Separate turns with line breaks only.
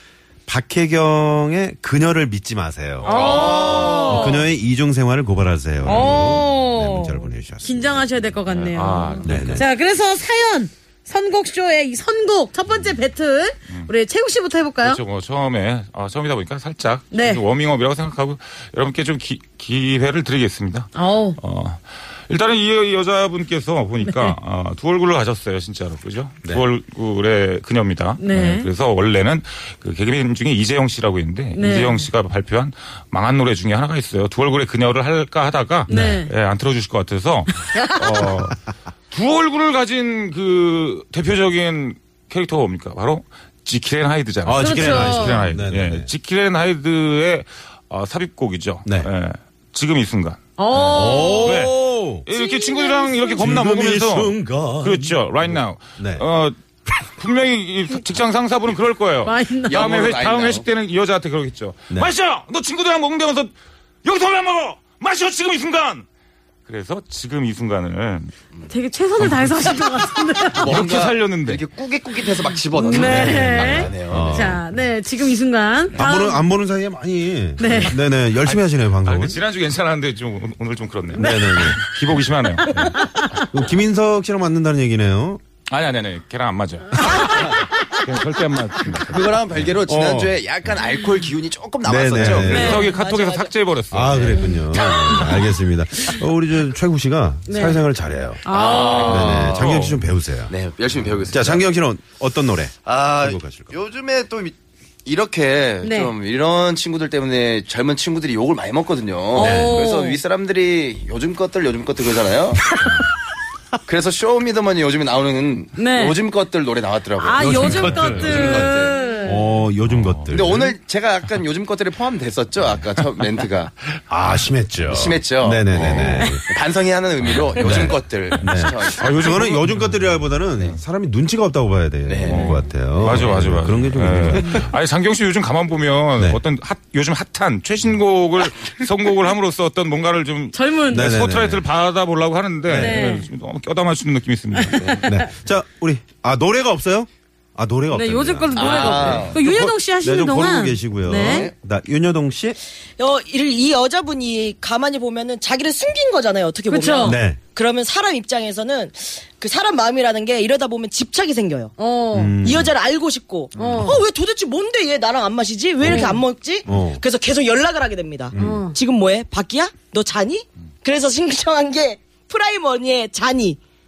박혜경의 그녀를 믿지 마세요. 어, 그녀의 이중 생활을 고발하세요.
오.
네, 문자를 보내주셨습니다.
어. 긴장하셔야 될 것 같네요.
네, 네.
자, 그래서 사연 선곡쇼의 이 선곡 첫 번째 배틀
음.
우리 최국 씨부터 해볼까요?
그렇죠. 뭐 처음에 아, 처음이다 보니까 살짝
네.
워밍업이라고 생각하고 여러분께 좀 기, 기회를 드리겠습니다.
어우,
어, 일단은 이 여자분께서 보니까
네.
아, 두 얼굴로 가셨어요, 진짜로. 그죠? 두 얼굴의 그녀입니다.
네.
그래서 원래는 그 개그맨 중에 이재영 씨라고 있는데
네.
이재영 씨가 발표한 망한 노래 중에 하나가 있어요. 두 얼굴의 그녀를 할까 하다가
네.
예, 안 틀어주실 것 같아서 어, 두 얼굴을 가진 그 대표적인 캐릭터가 뭡니까? 바로 지킬 앤 하이드잖아요.
아, 지킬 앤
그렇죠.
지킬 앤 하이드.
네, 네, 네.
예, 지킬 앤 하이드의 어, 삽입곡이죠.
네.
예, 지금 이 순간. 네.
어,
왜?
오!
이렇게 친구들이랑 이렇게 겁나
지금 이
먹으면서
순간.
그렇죠 right now
네.
어 분명히 이 직장 상사분은 그럴 거예요
Right now.
다음에 회,
영어로 right
다음
now.
회식 때는 이 여자한테 그러겠죠
네.
마셔 너 친구들이랑 먹는다면서 여기서 왜 안 먹어 마셔 지금 이 순간 그래서 지금 이 순간을
되게 최선을 다해서 하신
어.
것 같은데요.
이렇게 살렸는데
이렇게 꾸깃꾸깃해서 막 집어넣는
네.
네.
어.
요
자, 네, 지금 이 순간.
안 보는,
다음,
안 보는 사이에 많이.
네.
네. 네네. 열심히 하시네요,
아, 근데
방송을.
지난주 괜찮았는데 좀 오늘- 오늘 좀 그렇네요
네네네.
기복이 심하네요 네.
김인석 씨랑 맞는다는 얘기네요.
아니 아니 아니 걔랑 안 맞아요 걔랑 절대 안 맞습니다
그거랑 별개로 지난주에 약간 알코올 기운이 조금 남았었죠.
어. 네, 네.
그래서
민석이 카톡에서 삭제해버렸어요
아, 그랬군요. 네, 알겠습니다. 어, 우리 저 최국 씨가
네.
사회생활을 잘해요.
아.
네네. 장경 씨 좀 배우세요.
네, 열심히 배우겠습니다.
자, 장경 씨는 어떤 노래?
아,
들고 가실 겁니다.
요즘에 또 이- 이렇게
네.
좀 이런 친구들 때문에 젊은 친구들이 욕을 많이 먹거든요.
네.
그래서 윗사람들이 요즘 것들 요즘 것들 그러잖아요. 그래서 쇼미더머니 요즘에 나오는
네.
요즘 것들 노래 나왔더라고요.
아, 요즘, 것들. 네.
어, 요즘 것들.
근데 오늘 제가 약간 요즘 것들에 포함됐었죠. 아까 첫 멘트가
아, 심했죠.
심했죠. 어.
네네네네. 네.
반성해야 하는 의미로 요즘 것들 시청하겠습니다.
아, 요즘 거는 요즘 것들이라기보다는 사람이 눈치가 없다고 봐야 돼요. 것 같아요.
맞아, 맞아, 맞아.
그런 게좀
예.
있는 것 같아요.
아니, 장경 씨 요즘 가만 보면
네.
어떤 핫, 요즘 핫한 최신곡을 선곡을 함으로써 어떤 뭔가를 좀
젊은.
네. 네네네.
스포트라이트를 받아보려고 하는데
네.
지금 너무 껴다 맞추는 느낌이 있습니다.
네. 자, 우리 아 노래가 없어요? 아 노래가
네,
없어요.
요즘 것들 노래가
아.
없대요. 그 윤여동 씨 하시는
네, 좀
동안.
고르고 계시고요.
네.
나 윤여동 씨.
어, 이를- 이 여자분이 가만히 보면은 자기를 숨긴 거잖아요. 어떻게 보면.
그쵸.
네.
그러면 사람 입장에서는 그 사람 마음이라는 게 이러다 보면 집착이 생겨요.
어,
음.
이 여자를 알고 싶고 어 왜 도대체 뭔데 얘 나랑 안 마시지 왜 이렇게 안 먹지
어. 음.
그래서 계속 연락을 하게 됩니다
어.
지금 뭐해 바뀌야 너 자니 그래서 신청한 게 프라이머니의 자니